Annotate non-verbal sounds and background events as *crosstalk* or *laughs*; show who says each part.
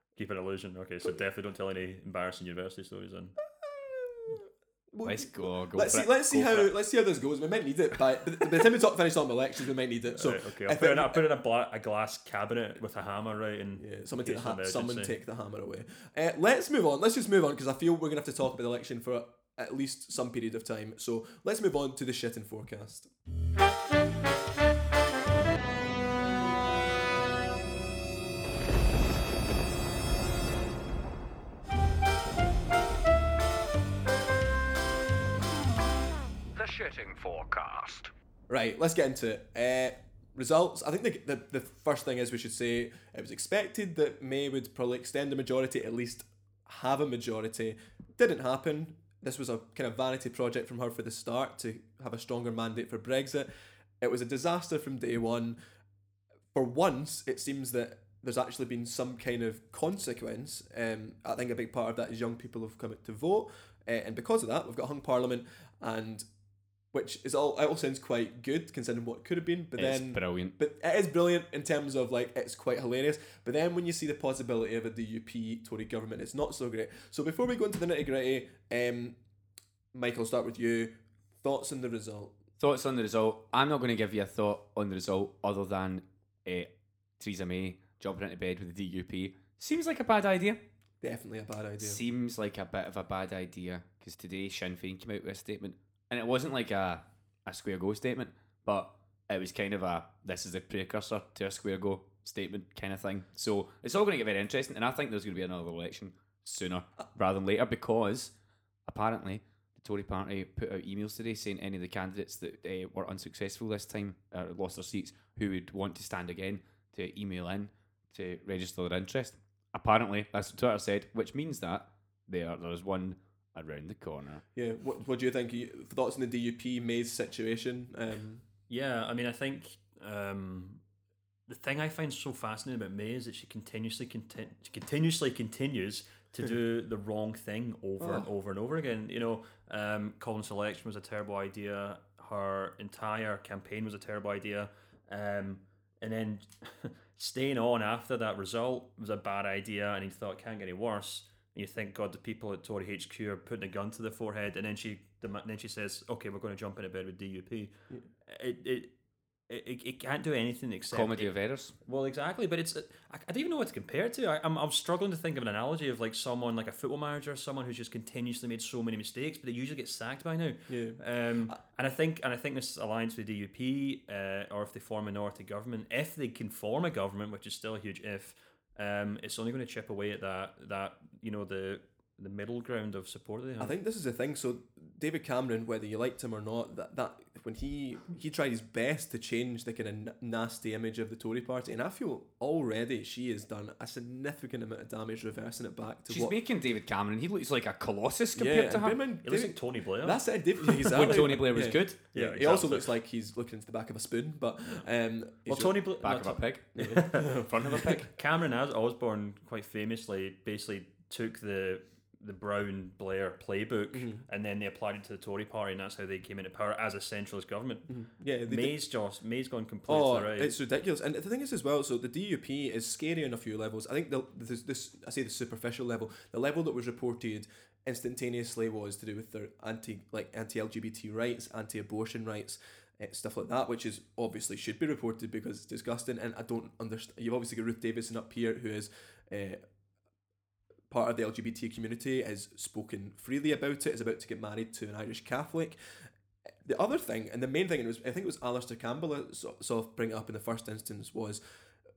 Speaker 1: Keep an illusion. Okay, so definitely don't tell any embarrassing university
Speaker 2: *laughs*
Speaker 1: stories then.
Speaker 2: Well,
Speaker 3: let's go. go
Speaker 2: let's
Speaker 3: for
Speaker 2: see.
Speaker 3: it,
Speaker 2: Let's see
Speaker 3: go
Speaker 2: how.
Speaker 3: for it.
Speaker 2: Let's see how this goes. We might need it by, by the by the time we talk, finish on the elections. We might need it. So
Speaker 1: right, okay, I'll
Speaker 2: if
Speaker 1: put, it
Speaker 2: it,
Speaker 1: in, I'll put it in a, bla- a glass cabinet with a hammer, right? And
Speaker 2: yeah, someone take the
Speaker 1: in case
Speaker 2: ha-
Speaker 1: of
Speaker 2: someone
Speaker 1: emergency.
Speaker 2: take the hammer away. Uh, let's move on. Let's just move on because I feel we're gonna have to talk about the election for at least some period of time. So let's move on to the shit and forecast.
Speaker 4: The shitting forecast.
Speaker 2: Right, let's get into it. Uh, results. I think the, the, the first thing is we should say it was expected that May would probably extend a majority, at least have a majority. Didn't happen. This was a kind of vanity project from her for the start to have a stronger mandate for Brexit. It was a disaster from day one. For once, it seems that there's actually been some kind of consequence. Um, I think a big part of that is young people have come out to vote, uh, and because of that, we've got hung parliament, and which is all. It all sounds quite good considering what could have been. But
Speaker 3: It's
Speaker 2: then,
Speaker 3: brilliant.
Speaker 2: but it is brilliant in terms of like it's quite hilarious. But then when you see the possibility of a DUP Tory government, it's not so great. So before we go into the nitty gritty, um, Michael, I'll start with you. Thoughts on the result?
Speaker 3: Thoughts on the result? I'm not going to give you a thought on the result other than uh, Theresa May jumping into bed with the DUP. Seems like a bad idea.
Speaker 2: Definitely a bad idea.
Speaker 3: Seems like a bit of a bad idea because today Sinn Féin came out with a statement, and it wasn't like a a square go statement, but it was kind of a this is the precursor to a square go statement kind of thing. So it's all going to get very interesting, and I think there's going to be another election sooner rather than later because apparently the Tory Party put out emails today saying any of the candidates that uh, were unsuccessful this time or lost their seats who would want to stand again to email in to register their interest. Apparently, that's what Twitter said, which means that there there is one around the corner.
Speaker 2: Yeah. What, what do you think? You- Thoughts on the DUP May's situation? Um,
Speaker 1: Yeah, I mean, I think um, the thing I find so fascinating about May is that she continuously contin- she continuously continues to do the wrong thing over and over and over again. You know, um, Colin's election was a terrible idea. Her entire campaign was a terrible idea. Um, and then *laughs* staying on after that result was a bad idea, and he thought it can't get any worse. And you think, God, the people at Tory HQ are putting a gun to the forehead, and then she, dem- then she says, "Okay, we're going to jump into bed with DUP." It, it, it, it can't do anything except
Speaker 3: Comedy of errors.
Speaker 1: well, exactly, but it's uh, I, I don't even know what to compare it to. I, I'm, I'm struggling to think of an analogy of like someone like a football manager, someone who's just continuously made so many mistakes, but they usually get sacked by now.
Speaker 2: Yeah. Uh,
Speaker 1: Um, and I think and I think this alliance with the DUP, uh, or if they form a minority government, if they can form a government, which is still a huge if, um, it's only going to chip away at that that you know the the middle ground of support that they have.
Speaker 2: I think this is the thing. So David Cameron, whether you liked him or not, that, that when he he tried his best to change the kind of n- nasty image of the Tory party, and I feel already she has done a significant amount of damage reversing it back to
Speaker 3: She's
Speaker 2: what.
Speaker 3: making David Cameron. He looks like a colossus
Speaker 2: yeah,
Speaker 3: compared
Speaker 2: and
Speaker 3: to her.
Speaker 2: bear in mind,
Speaker 1: it looks
Speaker 2: David-
Speaker 1: like Tony Blair.
Speaker 2: that's it. David, exactly.
Speaker 3: When Tony Blair was
Speaker 2: Yeah.
Speaker 3: good,
Speaker 2: Yeah,
Speaker 1: Yeah,
Speaker 2: he also
Speaker 1: exactly.
Speaker 2: looks like he's looking into the back of a spoon, but um,
Speaker 1: well,
Speaker 2: he's-
Speaker 1: Tony Blair.
Speaker 3: back
Speaker 1: no,
Speaker 3: of a
Speaker 1: Tony-
Speaker 3: pig, in front of a pig.
Speaker 1: *laughs* Cameron as Osborne quite famously basically took the the Brown Blair playbook
Speaker 3: Mm-hmm.
Speaker 1: and then they applied it to the Tory party and that's how they came into power as a centralist government.
Speaker 3: Mm-hmm.
Speaker 2: yeah, they did-
Speaker 1: May's just May's gone completely
Speaker 2: Oh,
Speaker 1: right.
Speaker 2: it's ridiculous. And the thing is, as well, so the DUP is scary on a few levels. I think the this, this I say the superficial level, the level that was reported instantaneously was to do with their anti like anti LGBT rights, anti abortion rights. eh, Stuff like that, which is obviously should be reported because it's disgusting, and I don't understand. You've obviously got Ruth Davidson up here, who is uh, part of the LGBT community, has spoken freely about it. Is about to get married to an Irish Catholic, the other thing, and the main thing, and it was I think it was Alistair Campbell that so- sort of bring it up in the first instance was